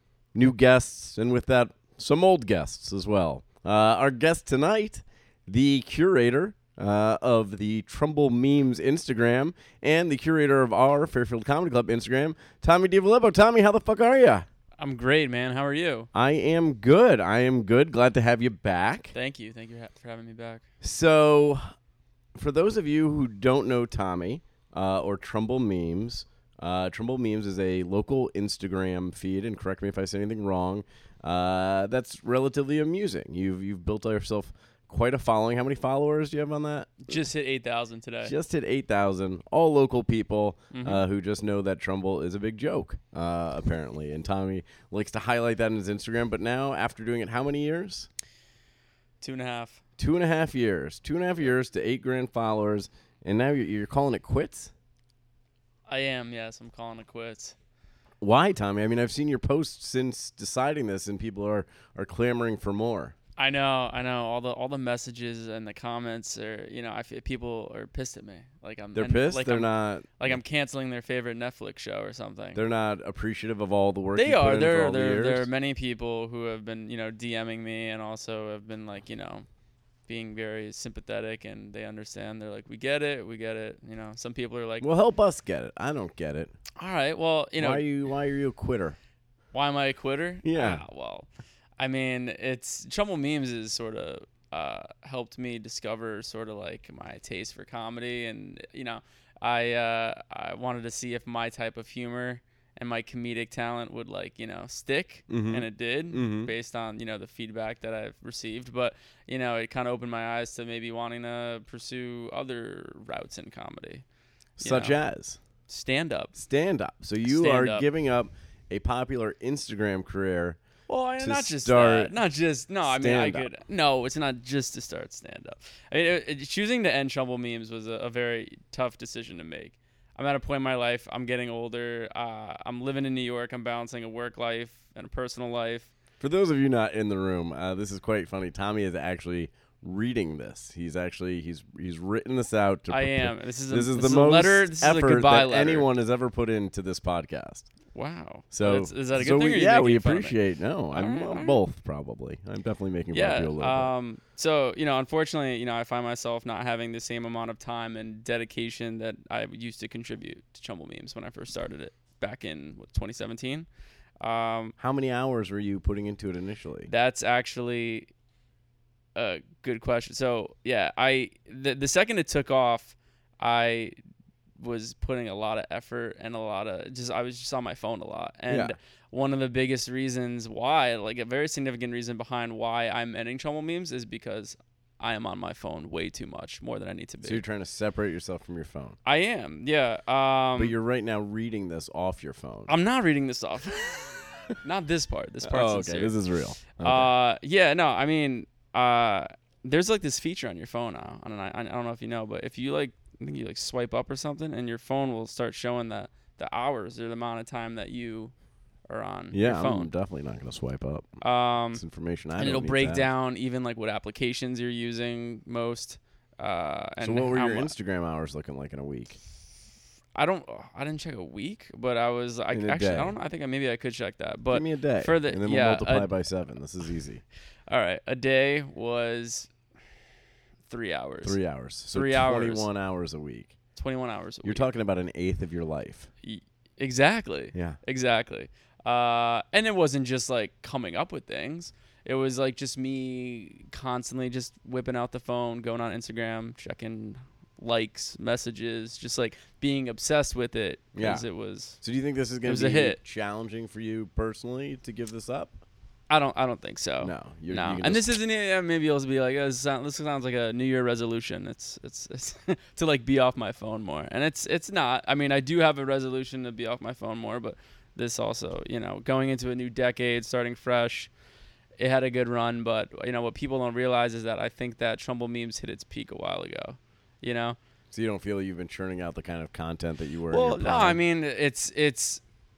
new guests. And with that, some old guests as well. Uh, our guest tonight the curator uh, of the Trumbull Memes Instagram and the curator of our Fairfield Comedy Club Instagram, Tommy DiVilippo. Tommy, how the fuck are you? I'm great, man. How are you? I am good. I am good. Glad to have you back. Thank you. Thank you ha- for having me back. So, for those of you who don't know Tommy uh, or Trumbull Memes, uh, Trumbull Memes is a local Instagram feed, and correct me if I say anything wrong. Uh, that's relatively amusing. You've you've built yourself quite a following. How many followers do you have on that? Just hit 8,000 today. Just hit 8,000. All local people uh, who just know that Trumbull is a big joke, uh, apparently. And Tommy likes to highlight that in his Instagram. But now, after doing it how many years? Two and a half. Two and a half years. Two and a half years to eight grand followers. And now you're, you're calling it quits? I am, yes. I'm calling it quits. Why, Tommy? I mean, I've seen your posts since deciding this, and people are, are clamoring for more. I know, I know. All the all the messages and the comments are, you know, I feel people are pissed at me. Like I'm They're and pissed. Like they're I'm, not. Like I'm canceling their favorite Netflix show or something. They're not appreciative of all the work. They you put are. in for There, all the there, there are years. many people who have been, you know, DMing me and also have been like, you know, being very sympathetic and they understand. They're like, we get it, we get it. You know, some people are like, Well, help us get it. I don't get it. all right, well, you know, why are you? Why are you a quitter? Why am I a quitter? Yeah. Ah, well, I mean, it's Trumbull memes has sort of uh, helped me discover sort of like my taste for comedy, and you know, I uh, I wanted to see if my type of humor and my comedic talent would like you know stick, Mhm. and it did Mhm. based on you know the feedback that I've received. But you know, it kind of opened my eyes to maybe wanting to pursue other routes in comedy, you Such know. as. stand up. stand up. So you Stand are up. giving up a popular Instagram career. Well, I- to not just start that. Not just no. I mean, I stand-up. could. No, it's not just to start stand up. I mean, it, it- choosing to end Trumbull memes was a, a very tough decision to make. I'm at a point in my life. I'm getting older. Uh, I'm living in New York. I'm balancing a work life and a personal life. For those of you not in the room, uh, this is quite funny. Tommy is actually reading this. He's actually he's he's written this out. To I prepare- am. This is a, This is this the is a most letter. This effort is a goodbye that letter. anyone has ever put into this podcast. Wow. So That's- is that a good so thing? we- or are you yeah, we making fun of me? appreciate. No, I'm, right, I'm all right. both probably. I'm definitely making fun of you a little bit. um, So, you know, unfortunately, you know, I find myself not having the same amount of time and dedication that I used to contribute to Chumble Memes when I first started it back in what, 2017. Um, How many hours were you putting into it initially? that's actually a good question. So, yeah, I the, the second it took off, I was putting a lot of effort and a lot of just I was just on my phone a lot. And Yeah. one of the biggest reasons why, like a very significant reason behind why I'm ending Trumbull memes is because I am on my phone way too much, more than I need to be. so you're trying to separate yourself from your phone, I am, yeah. Um, but you're right now reading this off your phone. I'm not reading this off. not this part. This part's oh, okay. sincere. This is real. Okay. Uh, yeah, no, I mean, uh, there's like this feature on your phone now. I don't know, I don't know if you know, but if you like, I think you like swipe up or something, and your phone will start showing the the hours or the amount of time that you are on yeah, your I'm phone. definitely not going to swipe up. Um, It's information I and don't it'll need break to have. down even like what applications you're using most. Uh, and So what were how your mu- Instagram hours looking like in a week? I don't. oh, I didn't check a week, but I was. I In actually. a I day. don't. know. I think I, maybe I could check that. But Give me a day, for the- and then yeah, we'll multiply a- by seven. This is easy. all right, a day was three hours. Three hours. So Three hours. Twenty-one hours a week. Twenty-one hours. A You're week. talking about an eighth of your life. Y- Exactly. Yeah. Exactly. Uh, and it wasn't just like coming up with things. It was like just me constantly just whipping out the phone, going on Instagram, checking likes, messages, just like being obsessed with it because Yeah. it was. So do you think this is going was to a be hit. challenging for you personally to give this up? I don't. I don't think so. No, you're- Oh. no. you can and just- this isn't. it. Uh, Maybe it'll be like oh, this, sound, this sounds like a New Year resolution. It's it's, it's to like be off my phone more, and it's it's not. I mean, I do have a resolution to be off my phone more, but this also, you know, going into a new decade, starting fresh. It had a good run, but you know what people don't realize is that I think that Trumbull memes hit its peak a while ago. You know, So you don't feel you've been churning out the kind of content that you were. in Well, your no, prime? I mean it's it's.